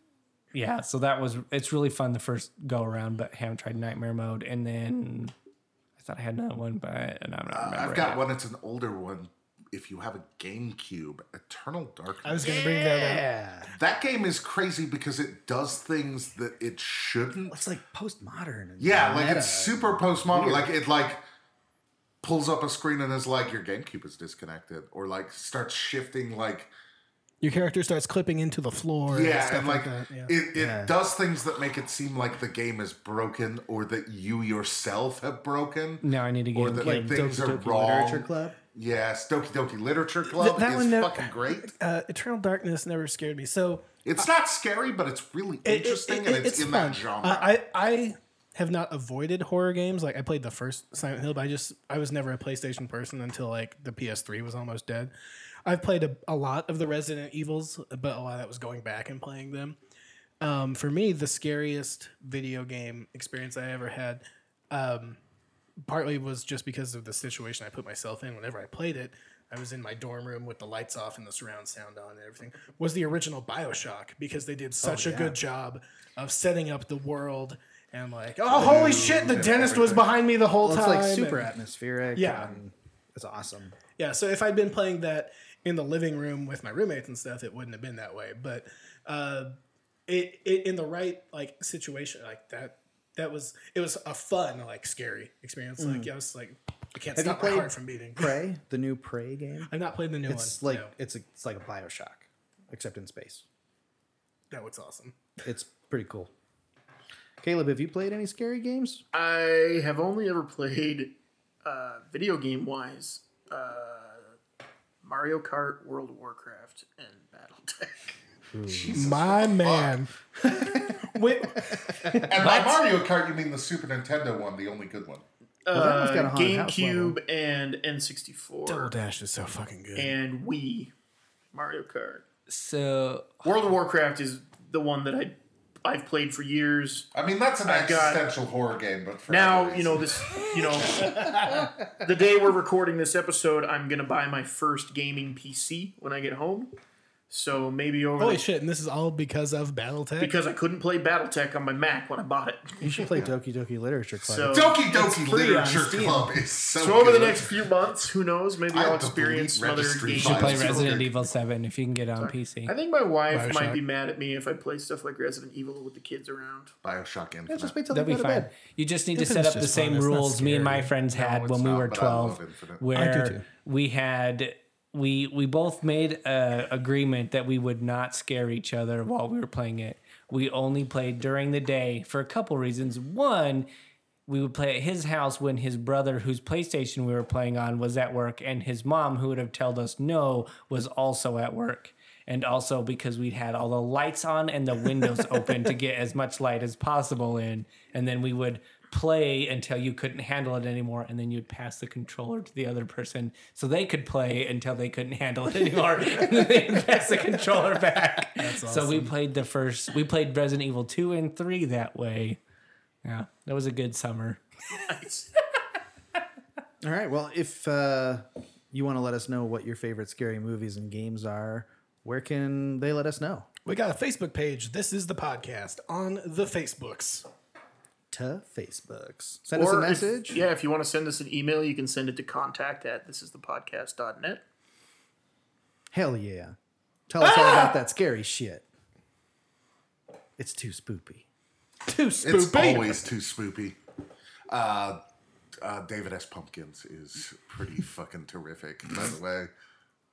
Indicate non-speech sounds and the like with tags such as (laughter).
yeah, so that was it's really fun the first go around, but haven't tried Nightmare Mode, and then I thought I had another one, but and I'm not remembering. I've got it. one. It's an older one. If you have a GameCube, Eternal Darkness. I was going to bring that up. Yeah. That game is crazy because it does things that it shouldn't. It's like postmodern. and Yeah, like meta. it's super postmodern. Like it like pulls up a screen and is like your GameCube is disconnected, or like starts shifting. Like Your character starts clipping into the floor. and, yeah, stuff and like, that. Yeah. it, it Yeah. does things that make it seem like the game is broken or that you yourself have broken. Now I need to Or get that like, like things Doki are Doki wrong. Literature Club. Yes, Doki Doki Literature Club that is one never- fucking great. uh, Eternal Darkness never scared me. So It's not scary, but it's really it- it- interesting, it- and it's, in fun. that genre. Uh, I I have not avoided horror games. Like I played the first Silent Hill, but I just I was never a PlayStation person until like the PS3 was almost dead. I've played a, a lot of the Resident Evils, but a lot of that was going back and playing them. Um, for me, the scariest video game experience I ever had, um, partly was just because of the situation I put myself in whenever I played it. I was in my dorm room with the lights off and the surround sound on and everything. Was the original Bioshock because they did such Oh, a good job of setting up the world and like, oh holy shit, the dentist was behind me the whole Well, it's time. like super and- atmospheric. Yeah. and it's awesome. yeah, so if I'd been playing that in the living room with my roommates and stuff, it wouldn't have been that way. But uh, it, it in the right like situation like that that was it was a fun like scary experience. Like I was like I can't Mm. Have you stop my heart played from beating. (laughs) Prey, the new Prey game. I've not played the new It's one. like no. it's a, it's like a Bioshock, except in space. that looks awesome. It's pretty cool. Caleb, have you played any scary games? I have only ever played, uh, video game wise, uh, Mario Kart, World of Warcraft, and BattleTech. My man. (laughs) Wait, and by Mario Kart, you mean the Super Nintendo one, the only good one. that one's got a Uh, haunted house level. GameCube and N64 Double Dash is so fucking good. and Wii, Mario Kart. so World of Warcraft is the one that I I've played for years. I mean, that's an I've got- existential horror game, but for Now other you know reasons. this. You know, the day we're recording this episode, I'm gonna buy my first gaming PC when I get home. So maybe over Holy the, shit, and this is all because of BattleTech. because I couldn't play BattleTech on my Mac when I bought it. You should play Doki Doki Literature Club. So Doki Doki free on Literature Steam. Club is so. So over the good. next few months, who knows? Maybe I I'll have to experience some delete other registry games. files. play It's Resident okay. Evil 7 if you can get it on PC. I think my wife Bioshock. might be mad at me if I play stuff like Resident Evil with the kids around. Bioshock Infinite. Yeah, just wait till they That'd go be to fine. bed. You just need to If set it's up the just fun, same it's not rules me and my scary. friends had it's when we not, were but I love 12, Infinite. I do too. where we had we we both made a agreement that we would not scare each other while we were playing it. We only played during the day for a couple reasons. One, we would play at his house when his brother, whose PlayStation we were playing on, was at work, and his mom, who would have told us no, was also at work. And also because we'd had all the lights on and the windows open to get as much light as possible in. And then we would play until you couldn't handle it anymore. And then you'd pass the controller to the other person so they could play until they couldn't handle it anymore. and then they'd pass the controller back. So we played the first, we played Resident Evil 2 and 3 that way. Yeah, that was a good summer. All right. Well, if uh, you want to let us know what your favorite scary movies and games are, where can they let us know? We got a Facebook page. This is the podcast on the Facebooks. to Facebooks. Send us a message. If, yeah, if you want to send us an email, you can send it to contact at this is the podcast.net. Hell yeah. Tell us all about that scary shit. It's too spoopy. (laughs) Too It's spoopy. always too spoopy. Uh, uh, David S. Pumpkins is pretty (laughs) fucking terrific, by the way.